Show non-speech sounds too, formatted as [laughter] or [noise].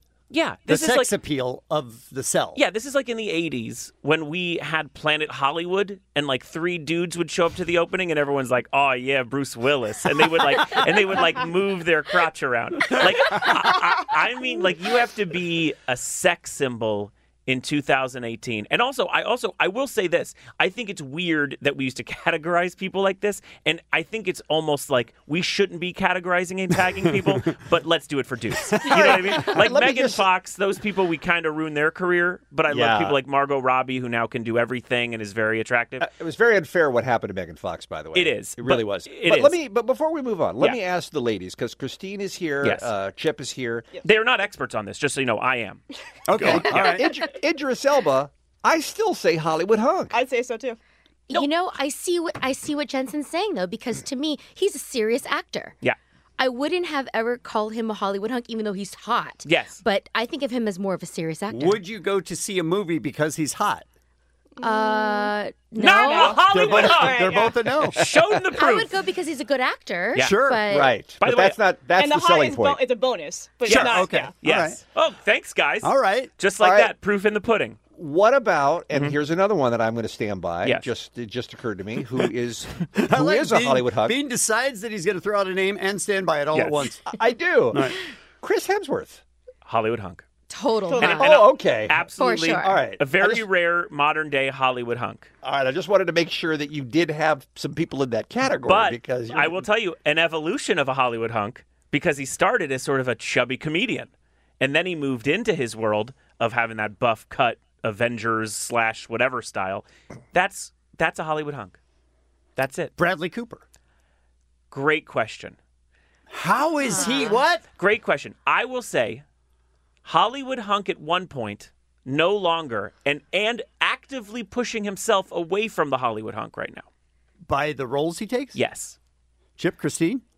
Yeah, the this is sex like- appeal of the cell. Yeah, this is like in the 80s when we had Planet Hollywood and like three dudes would show up to the opening and everyone's like, "Oh yeah, Bruce Willis." And they would like and they would like move their crotch around. Like I, I, I mean, like you have to be a sex symbol in 2018. And also, I also I will say this. I think it's weird that we used to [laughs] categorize people like this, and I think it's almost like we shouldn't be categorizing and tagging [laughs] people, but let's do it for dudes. You know what I mean? Like Let me Megan Fox, those people we kind of ruin their career, but I Yeah. Uh, love people like Margot Robbie who now can do everything and is very attractive. It was very unfair what happened to Megan Fox, by the way. It is. It really But was. it but let is. me. But before we move on, let Yeah. me ask the ladies because Christine is here. Yes. Uh, Chip is here. They're not experts on this, just so you know, I am. [laughs] Okay. Go on. Yeah. Idri- Idris Elba. I still say Hollywood hunk. I'd say so too. You know, I see what I see what Jensen's saying though, because to me, he's a serious actor. Yeah. I wouldn't have ever called him a Hollywood hunk, even though he's hot. Yes. But I think of him as more of a serious actor. Would you go to see a movie because he's hot? Uh, no. Not a Hollywood They're both- hunk. they're both a no. Show them the I proof. would go because he's a good actor. Yeah. Sure, but- right. By But the way- that's not- that's and the the, hot selling is point. Bo- it's a bonus, but Sure, it's not. okay. Yeah. Yes. Oh, thanks, guys. All right. Just like All right. that, proof in the pudding. What about? And here's another one that I'm going to stand by. Mm-hmm. Yes. Just it just occurred to [laughs] me. Who is I who like is a Bean, Hollywood hunk? Bean decides that he's going to throw out a name and stand by it all Yes. at once. I do. right. Chris Hemsworth. Hollywood hunk. Total. And- hunk. and uh, a- Oh, okay. Absolutely. For sure. All right. A very I just- rare modern day Hollywood hunk. All right. I just wanted to make sure that you did have some people in that category But because you're- I will tell you an evolution of a Hollywood hunk because he started as sort of a chubby comedian, and then he moved into his world of having that buff cut Avengers slash whatever style. That's that's a Hollywood hunk. That's it. Bradley Cooper. Great question. How is he? What? Great question. I will say, Hollywood hunk at one point, no longer, and and actively pushing himself away from the Hollywood hunk right now. By the roles he takes? Yes. Chip Christine?